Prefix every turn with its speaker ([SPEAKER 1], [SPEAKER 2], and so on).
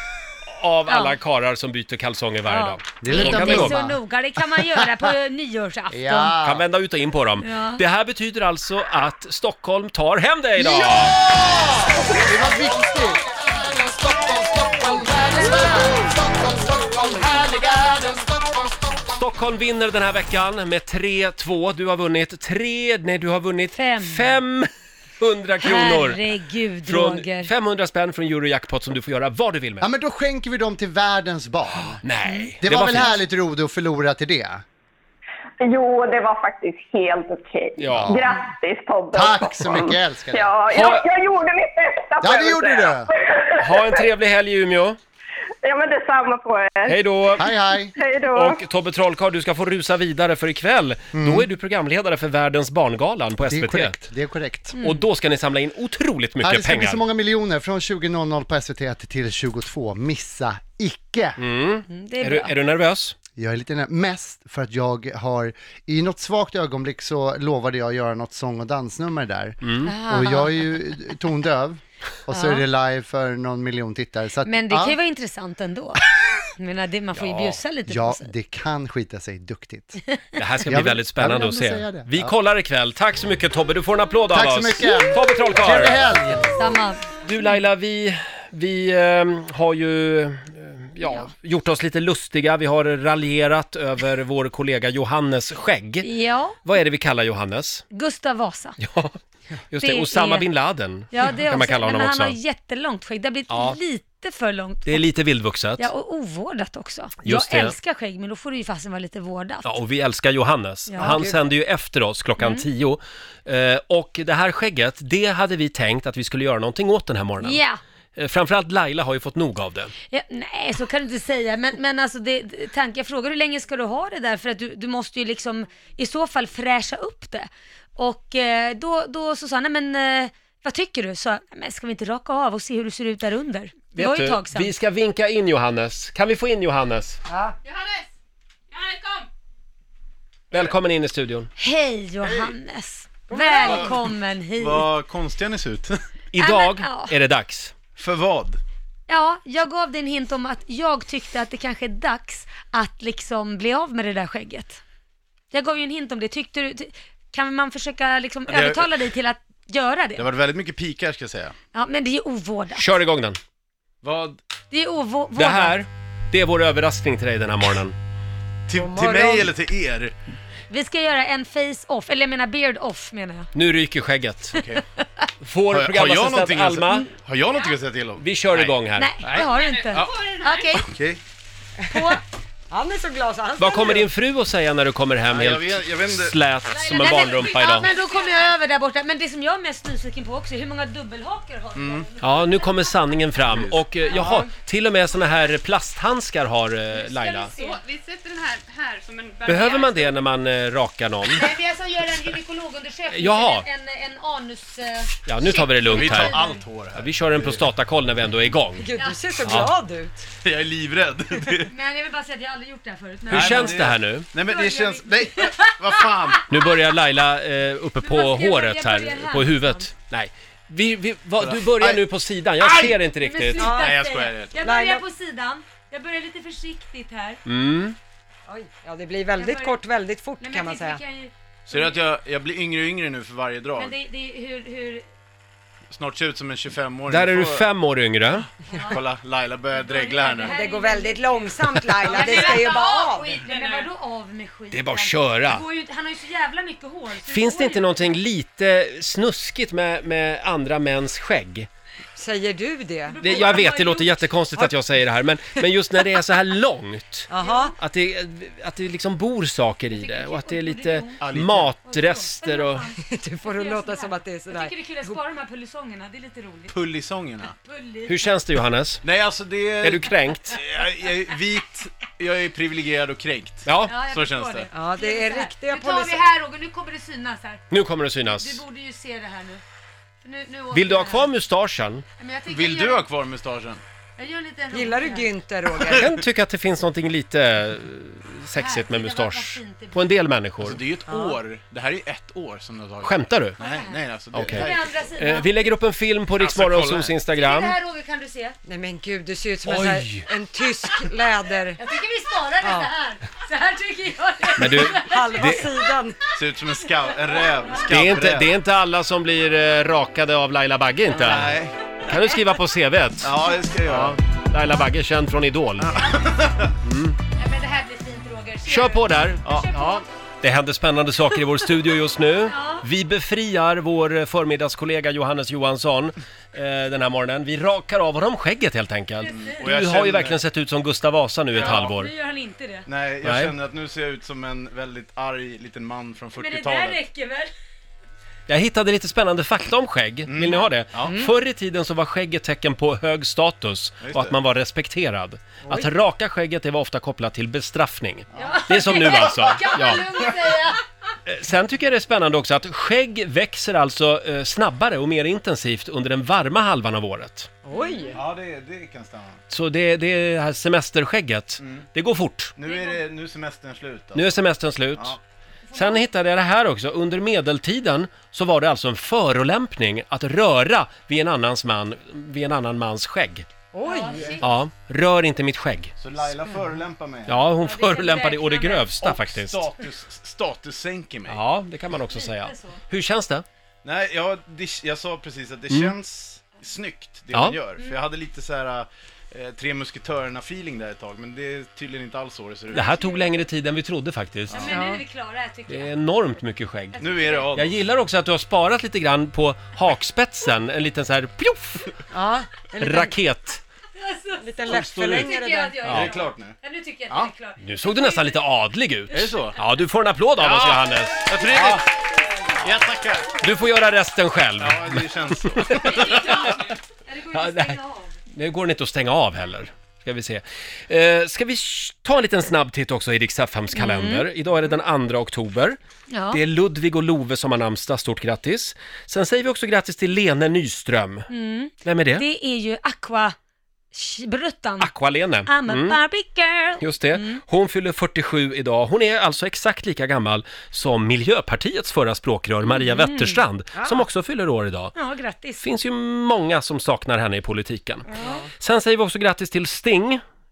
[SPEAKER 1] av
[SPEAKER 2] Ja. Ah.
[SPEAKER 1] alla karlar som byter kalsonger varje
[SPEAKER 2] Ja.
[SPEAKER 1] dag.
[SPEAKER 2] Det är
[SPEAKER 1] Så kan
[SPEAKER 2] inte
[SPEAKER 1] det gå.
[SPEAKER 2] så noga, det kan man göra på nyårsafton.
[SPEAKER 1] Kan vända ut och in på dem.
[SPEAKER 2] Ja.
[SPEAKER 1] Det här betyder alltså att Stockholm tar hem dig idag!
[SPEAKER 3] Det var viktigt! Stockholm, Stockholm,
[SPEAKER 1] Stockholm vinner den här veckan med 3-2. Du har vunnit 3, nej du har vunnit 500 kronor.
[SPEAKER 2] Herregud Roger.
[SPEAKER 1] Från 500 spänn från Eurojackpot som du får göra vad du vill med.
[SPEAKER 3] Ja, men då skänker vi dem till världens barn.
[SPEAKER 1] Nej,
[SPEAKER 3] Det,
[SPEAKER 1] det
[SPEAKER 3] var,
[SPEAKER 1] var
[SPEAKER 3] väl
[SPEAKER 1] fint.
[SPEAKER 3] härligt Rode att förlora till det?
[SPEAKER 4] Jo, det var faktiskt helt okej.
[SPEAKER 3] Ja.
[SPEAKER 4] Grattis Tobbe!
[SPEAKER 3] Tack så mycket, älskade.
[SPEAKER 4] Ja,
[SPEAKER 1] Ha-
[SPEAKER 4] jag, jag gjorde mitt bästa får jag väl säga.
[SPEAKER 1] Ha en trevlig helg i Umeå.
[SPEAKER 4] Ja, men detsamma på er.
[SPEAKER 1] Hej då!
[SPEAKER 4] Hej då!
[SPEAKER 1] Och Tobbe Trollkarl, du ska få rusa vidare för ikväll. Då är du programledare för Världens Barngalan på SVT.
[SPEAKER 3] Mm. Det är korrekt, det är korrekt.
[SPEAKER 1] Mm. Och då ska ni samla in otroligt mycket
[SPEAKER 3] ja, det ska
[SPEAKER 1] pengar.
[SPEAKER 3] bli så många miljoner, från 20.00 på SVT till 22. Missa icke!
[SPEAKER 5] Mm.
[SPEAKER 1] är, du, är du nervös?
[SPEAKER 3] Jag är lite nervös, mest för att jag har, i något svagt ögonblick så lovade jag att göra något sång och dansnummer där.
[SPEAKER 5] Mm.
[SPEAKER 3] Och jag är ju tondöv, och så
[SPEAKER 2] Ja.
[SPEAKER 3] är det live för någon miljon tittare. Så att,
[SPEAKER 2] Men det
[SPEAKER 3] ja.
[SPEAKER 2] kan ju vara intressant ändå. Jag menar, det, man får ju bjussa lite
[SPEAKER 3] Ja,
[SPEAKER 2] på sig.
[SPEAKER 3] det kan skita sig duktigt.
[SPEAKER 1] Det här ska
[SPEAKER 3] Jag
[SPEAKER 1] bli
[SPEAKER 3] vill-
[SPEAKER 1] väldigt spännande
[SPEAKER 3] jag
[SPEAKER 1] att
[SPEAKER 3] vill ändå
[SPEAKER 1] se.
[SPEAKER 3] säga det.
[SPEAKER 1] Vi
[SPEAKER 3] Ja.
[SPEAKER 1] kollar ikväll. Tack så mycket Tobbe, du får en applåd av
[SPEAKER 3] Tack
[SPEAKER 1] oss.
[SPEAKER 3] så mycket.
[SPEAKER 1] Tobbe Trollkarl!
[SPEAKER 3] Trevlig helg!
[SPEAKER 2] Samma.
[SPEAKER 1] Du Laila, vi, vi ehm, har ju eh, ja, gjort oss lite lustiga. Vi har raljerat över vår kollega Johannes skägg.
[SPEAKER 2] Ja,
[SPEAKER 1] Vad är det vi kallar Johannes?
[SPEAKER 2] Gustav Vasa.
[SPEAKER 1] Just det,
[SPEAKER 2] Det
[SPEAKER 1] Osama
[SPEAKER 2] är-
[SPEAKER 1] bin Laden
[SPEAKER 2] Ja, det är
[SPEAKER 1] kan man
[SPEAKER 2] också,
[SPEAKER 1] kalla honom
[SPEAKER 2] men
[SPEAKER 1] också.
[SPEAKER 2] Han har jättelångt skägg. Det har blivit
[SPEAKER 1] Ja.
[SPEAKER 2] lite för långt.
[SPEAKER 1] Det är lite vildvuxet.
[SPEAKER 2] Ja, och ovårdat också.
[SPEAKER 1] Just
[SPEAKER 2] jag
[SPEAKER 1] det.
[SPEAKER 2] älskar skägg, men då får det ju fasen vara lite vårdat.
[SPEAKER 1] Ja, och vi älskar Johannes.
[SPEAKER 2] Ja,
[SPEAKER 1] Han
[SPEAKER 2] gud.
[SPEAKER 1] sände ju efter oss klockan
[SPEAKER 2] Mm.
[SPEAKER 1] 10. Eh, och det här skägget, det hade vi tänkt att vi skulle göra någonting åt den här morgonen.
[SPEAKER 2] Ja.
[SPEAKER 1] Eh, Framförallt Laila har ju fått nog av det.
[SPEAKER 2] Ja, nej, så kan du inte säga. Men, men alltså, det, det- tanken, jag frågar hur länge ska du ha det där? För att du, du måste ju liksom i så fall fräscha upp det. Och eh, då, då så sa han, nej men eh, vad tycker du? Så men ska vi inte raka av och se hur du ser ut där under? Det var
[SPEAKER 1] Vet
[SPEAKER 2] ju ett
[SPEAKER 1] du,
[SPEAKER 2] tag sedan.
[SPEAKER 1] vi ska vinka in Johannes. Kan vi få in Johannes? Välkommen in i studion.
[SPEAKER 2] Hej Johannes! Välkommen hit!
[SPEAKER 5] Vad konstiga ni ser ut.
[SPEAKER 2] Idag men, ja. är
[SPEAKER 1] det dags.
[SPEAKER 5] För vad?
[SPEAKER 2] Ja, jag gav dig en hint om att jag tyckte att det kanske är dags att liksom bli av med det där skägget. Jag gav ju en hint om det. Tyckte du, ty- kan man försöka liksom
[SPEAKER 5] Det-
[SPEAKER 2] övertala dig till att göra
[SPEAKER 5] Det har
[SPEAKER 2] det?
[SPEAKER 5] varit väldigt mycket pikar ska jag säga.
[SPEAKER 2] Ja, men det är ovårdat.
[SPEAKER 1] Kör igång den.
[SPEAKER 5] Vad?
[SPEAKER 2] Det är ovårdat.
[SPEAKER 1] Det här, det är vår överraskning till dig den här morgonen.
[SPEAKER 5] Till,
[SPEAKER 2] morgon. mig eller
[SPEAKER 5] till er?
[SPEAKER 2] Vi ska göra en face-off, eller jag menar beard-off menar jag.
[SPEAKER 1] Nu ryker skägget.
[SPEAKER 5] Har-
[SPEAKER 1] Vår
[SPEAKER 5] har jag
[SPEAKER 1] programassistent
[SPEAKER 5] någonting att
[SPEAKER 1] Alma.
[SPEAKER 5] säga- Har jag någonting att säga till om?
[SPEAKER 1] Vi kör igång här.
[SPEAKER 2] Nej, det har du inte.
[SPEAKER 5] Ja.
[SPEAKER 2] Okej,
[SPEAKER 5] Okej.
[SPEAKER 6] Han är så glad så han
[SPEAKER 1] Vad kommer din fru att säga när du kommer hem
[SPEAKER 5] Ja, jag
[SPEAKER 1] helt
[SPEAKER 5] vet- jag vet inte.
[SPEAKER 1] slät som en barnrumpa
[SPEAKER 2] ja,
[SPEAKER 1] idag?
[SPEAKER 2] men då kommer jag över där borta. Men det som jag är mest nyfiken på också är hur många dubbelhakar har du?
[SPEAKER 1] Ja, nu kommer sanningen fram. Och eh, jaha, till och med såna här plasthandskar har eh, Laila.
[SPEAKER 7] Så, vi sätter den här här som en barriär.
[SPEAKER 1] Behöver man det när man eh, rakar någon?
[SPEAKER 2] Nej, vi alltså gör en gynekologundersökning,
[SPEAKER 1] Jaha.
[SPEAKER 2] en, en, en anus... eh,
[SPEAKER 1] Ja, nu tar vi det lugnt
[SPEAKER 5] Vi tar
[SPEAKER 1] här.
[SPEAKER 5] allt hår här.
[SPEAKER 1] Ja, vi kör en prostatakoll när vi ändå är igång.
[SPEAKER 2] Gud, du ser så
[SPEAKER 1] glad
[SPEAKER 6] ut.
[SPEAKER 5] Jag är livrädd.
[SPEAKER 2] Men jag vill bara säga att jag aldrig gjort det här förut. Men...
[SPEAKER 1] Hur känns det här nu?
[SPEAKER 5] Nej men det känns... Nej! Vad fan!
[SPEAKER 1] Nu börjar Laila eh, uppe på
[SPEAKER 2] vad ska jag
[SPEAKER 1] håret
[SPEAKER 2] börja
[SPEAKER 1] här,
[SPEAKER 2] här
[SPEAKER 1] på huvudet. Nej. Vi, vi, vad- du börjar
[SPEAKER 5] Aj.
[SPEAKER 1] nu på sidan, jag
[SPEAKER 5] Aj!
[SPEAKER 1] ser inte riktigt.
[SPEAKER 2] Men sluta säga det. Jag börjar på sidan. Jag börjar lite försiktigt här.
[SPEAKER 1] Mm.
[SPEAKER 6] Oj, ja det blir väldigt kort, väldigt fort
[SPEAKER 2] Nej, men
[SPEAKER 6] kan man
[SPEAKER 2] vi-
[SPEAKER 6] säga.
[SPEAKER 2] vi kan ju-
[SPEAKER 5] Ser du att jag, jag blir yngre och yngre nu för varje
[SPEAKER 2] Men
[SPEAKER 5] drag?
[SPEAKER 2] det, det är hur, hur...
[SPEAKER 5] Snart ser jag ut som en 25-åring.
[SPEAKER 1] Där är du
[SPEAKER 5] Får-
[SPEAKER 1] fem år yngre.
[SPEAKER 5] Kolla, Laila börjar dregla här nu.
[SPEAKER 6] Det går väldigt långsamt Laila, det
[SPEAKER 2] Men
[SPEAKER 6] ska ju
[SPEAKER 2] vänta,
[SPEAKER 6] bara av.
[SPEAKER 2] skiten nu. Men vadå av med skiten?
[SPEAKER 1] Det är bara att köra.
[SPEAKER 2] Det går ju inte- Han har ju så jävla mycket hår. så
[SPEAKER 1] Finns
[SPEAKER 2] går
[SPEAKER 1] det
[SPEAKER 2] ju
[SPEAKER 1] inte någonting lite snuskigt med, med andra mäns skägg?
[SPEAKER 6] Säger du det?
[SPEAKER 1] Det, jag vet, det låter jättekonstigt att jag säger det här, men, men just när det är så här långt.
[SPEAKER 6] Jaha.
[SPEAKER 1] Att det, att det liksom bor saker i det och att det är lite matrester och...
[SPEAKER 6] Du får det låta som att det är
[SPEAKER 2] Jag tycker det
[SPEAKER 6] sådär.
[SPEAKER 2] är kul att spara de här pullisongerna, det är lite roligt.
[SPEAKER 5] Pullisongerna.
[SPEAKER 2] Pulli.
[SPEAKER 1] Hur känns det Johannes?
[SPEAKER 5] Nej alltså det...
[SPEAKER 1] Är du kränkt?
[SPEAKER 5] Jag, jag är vit, jag är privilegierad och kränkt.
[SPEAKER 1] Ja.
[SPEAKER 2] Ja, jag
[SPEAKER 5] Så
[SPEAKER 2] förstår
[SPEAKER 5] känns det.
[SPEAKER 6] Ja, det är
[SPEAKER 2] Så här.
[SPEAKER 6] riktiga
[SPEAKER 2] Nu tar vi
[SPEAKER 6] poliser.
[SPEAKER 2] här Roger, nu kommer det synas här.
[SPEAKER 1] Nu kommer det synas.
[SPEAKER 2] Du borde ju se det här nu. För nu, nu åker
[SPEAKER 1] Vill du ha
[SPEAKER 2] det här.
[SPEAKER 1] kvar mustaschen?
[SPEAKER 2] Men jag tänker
[SPEAKER 5] Vill
[SPEAKER 2] jag
[SPEAKER 5] du
[SPEAKER 2] gör-
[SPEAKER 5] ha kvar mustaschen?
[SPEAKER 2] Jag gör lite en
[SPEAKER 6] Gillar du
[SPEAKER 2] rolig här.
[SPEAKER 6] Günther
[SPEAKER 1] Jag
[SPEAKER 6] Roger?
[SPEAKER 1] kan tycka att det finns någonting lite eh, sexigt med mustasch på en del människor.
[SPEAKER 5] Alltså det är ju ett år, det här är ju ett år som du har tagit.
[SPEAKER 1] Skämtar du?
[SPEAKER 5] Nej, nej alltså. Det,
[SPEAKER 1] Okej.
[SPEAKER 5] det här är-
[SPEAKER 1] Eh, Vi lägger upp en film på Riksmorgonsols
[SPEAKER 2] Det
[SPEAKER 1] Instagram.
[SPEAKER 2] här Roger kan du se.
[SPEAKER 6] Nej men gud, du ser ut som en,
[SPEAKER 1] Oj.
[SPEAKER 6] sån här, en tysk läder...
[SPEAKER 2] Jag tycker vi sparar
[SPEAKER 6] Ja.
[SPEAKER 2] det så här. Så här tycker jag det.
[SPEAKER 1] Men du,
[SPEAKER 6] Halva
[SPEAKER 1] det-
[SPEAKER 6] sidan.
[SPEAKER 5] Ser ut som en, scout, en räv,
[SPEAKER 1] Det är, inte,
[SPEAKER 5] scouträv.
[SPEAKER 1] det är inte alla som blir eh, rakade av Laila Bagge inte.
[SPEAKER 5] Nej.
[SPEAKER 1] Kan du skriva på CVet?
[SPEAKER 5] Ja, det ska jag göra.
[SPEAKER 1] Laila Bagge, känd från Idol. Mm.
[SPEAKER 2] Nej, men det här blir fint Roger. Ser
[SPEAKER 1] Kör
[SPEAKER 2] du?
[SPEAKER 1] på där! Ja,
[SPEAKER 2] Kör på.
[SPEAKER 1] ja. Det händer spännande saker i vår studio just nu. Vi befriar vår eh, förmiddagskollega Johannes Johansson eh, den här morgonen. Vi rakar av honom skägget helt enkelt.
[SPEAKER 5] Och
[SPEAKER 1] Du
[SPEAKER 5] jag
[SPEAKER 1] har ju
[SPEAKER 5] känner-
[SPEAKER 1] verkligen sett ut som Gustav Vasa nu i ett
[SPEAKER 5] Ja.
[SPEAKER 1] halvår.
[SPEAKER 2] Nu gör han inte det.
[SPEAKER 5] Nej, jag
[SPEAKER 1] Nej.
[SPEAKER 5] känner att nu ser jag ut som en väldigt arg liten man från
[SPEAKER 2] Men det där
[SPEAKER 5] 40-talet.
[SPEAKER 2] räcker väl?
[SPEAKER 1] Jag hittade lite spännande fakta om skägg. Vill ni ha det?
[SPEAKER 2] Mm.
[SPEAKER 1] Förr i tiden så var skägget tecken på hög status
[SPEAKER 5] Just
[SPEAKER 1] och att
[SPEAKER 5] det.
[SPEAKER 1] man var respekterad.
[SPEAKER 5] Oj.
[SPEAKER 1] Att raka skägget det var ofta kopplat till bestraffning. Det är som nu alltså.
[SPEAKER 2] Kan man
[SPEAKER 1] Ja.
[SPEAKER 2] lugnt säga.
[SPEAKER 1] Eh, Sen tycker jag det är spännande också att skägg växer alltså eh, snabbare och mer intensivt under den varma halvan av året.
[SPEAKER 6] Oj!
[SPEAKER 5] Ja, det, det kan stämma.
[SPEAKER 1] Så det, det här semesterskägget, det går fort.
[SPEAKER 5] Nu är, det, nu är semestern slut. Alltså.
[SPEAKER 1] Nu är semestern slut.
[SPEAKER 5] Ja.
[SPEAKER 1] Sen hittade jag det här också. Under medeltiden så var det alltså en förolämpning att röra vid en, annans man, vid en annan mans skägg.
[SPEAKER 6] Oj!
[SPEAKER 1] Ja, rör inte mitt skägg.
[SPEAKER 5] Så Laila förolämpar mig.
[SPEAKER 1] Ja, hon förolämpar dig å det grövsta
[SPEAKER 5] Och
[SPEAKER 1] faktiskt.
[SPEAKER 5] Status, status sänker mig.
[SPEAKER 1] Ja, det kan man också säga. Hur känns det?
[SPEAKER 5] Nej, jag, det, jag sa precis att det
[SPEAKER 1] Mm.
[SPEAKER 5] känns snyggt det
[SPEAKER 1] Ja.
[SPEAKER 5] man gör. För jag hade lite så här eh, Tre musketörerna-feeling där ett tag, men det är tydligen inte alls så det ser ut.
[SPEAKER 1] Det här tog längre tid än vi trodde faktiskt.
[SPEAKER 2] Ja, men nu är vi klara här tycker
[SPEAKER 1] Det är
[SPEAKER 2] jag.
[SPEAKER 1] enormt mycket skägg.
[SPEAKER 5] Nu är det av.
[SPEAKER 1] Jag gillar också att du har sparat lite grann på hakspetsen, en liten så här pjoff!
[SPEAKER 6] Ja, en liten-
[SPEAKER 1] Raket.
[SPEAKER 2] Alltså, en
[SPEAKER 6] liten
[SPEAKER 1] läppförlängare
[SPEAKER 2] tycker jag
[SPEAKER 1] där.
[SPEAKER 2] att jag
[SPEAKER 1] Ja.
[SPEAKER 2] klar.
[SPEAKER 1] Är det klart nu?
[SPEAKER 2] Ja, nu tycker jag att jag är klar.
[SPEAKER 1] Nu såg du nästan lite adlig ut.
[SPEAKER 5] Är det så?
[SPEAKER 1] Ja, du får en applåd av oss
[SPEAKER 5] Ja.
[SPEAKER 1] Johannes.
[SPEAKER 5] Vad trevligt! Jag tackar!
[SPEAKER 1] Du får göra resten själv.
[SPEAKER 5] Ja, det känns så.
[SPEAKER 1] Ja, nej. Nu går det inte att stänga av heller. Ska vi se. Eh, ska vi sh- ta en liten snabb titt också i Rix FMs kalender.
[SPEAKER 2] Mm.
[SPEAKER 1] Idag är det den 2 oktober.
[SPEAKER 2] Ja.
[SPEAKER 1] Det är Ludvig och Love som har namnsdag. Stort grattis. Sen säger vi också grattis till Lene Nyström.
[SPEAKER 2] Mm.
[SPEAKER 1] Vem är det?
[SPEAKER 2] Det är ju Aqua Sh- Bruttan.
[SPEAKER 1] Aqua-Lene.
[SPEAKER 2] I'm a
[SPEAKER 1] Mm.
[SPEAKER 2] Barbie girl.
[SPEAKER 1] Just det.
[SPEAKER 2] Mm.
[SPEAKER 1] Hon fyller 47 idag. Hon är alltså exakt lika gammal som Miljöpartiets förra språkrör Maria
[SPEAKER 2] Mm.
[SPEAKER 1] Wetterstrand,
[SPEAKER 2] Ja.
[SPEAKER 1] som också fyller år idag.
[SPEAKER 2] Ja, grattis.
[SPEAKER 1] finns ju många som saknar henne i politiken. Sen säger vi också grattis till Sting.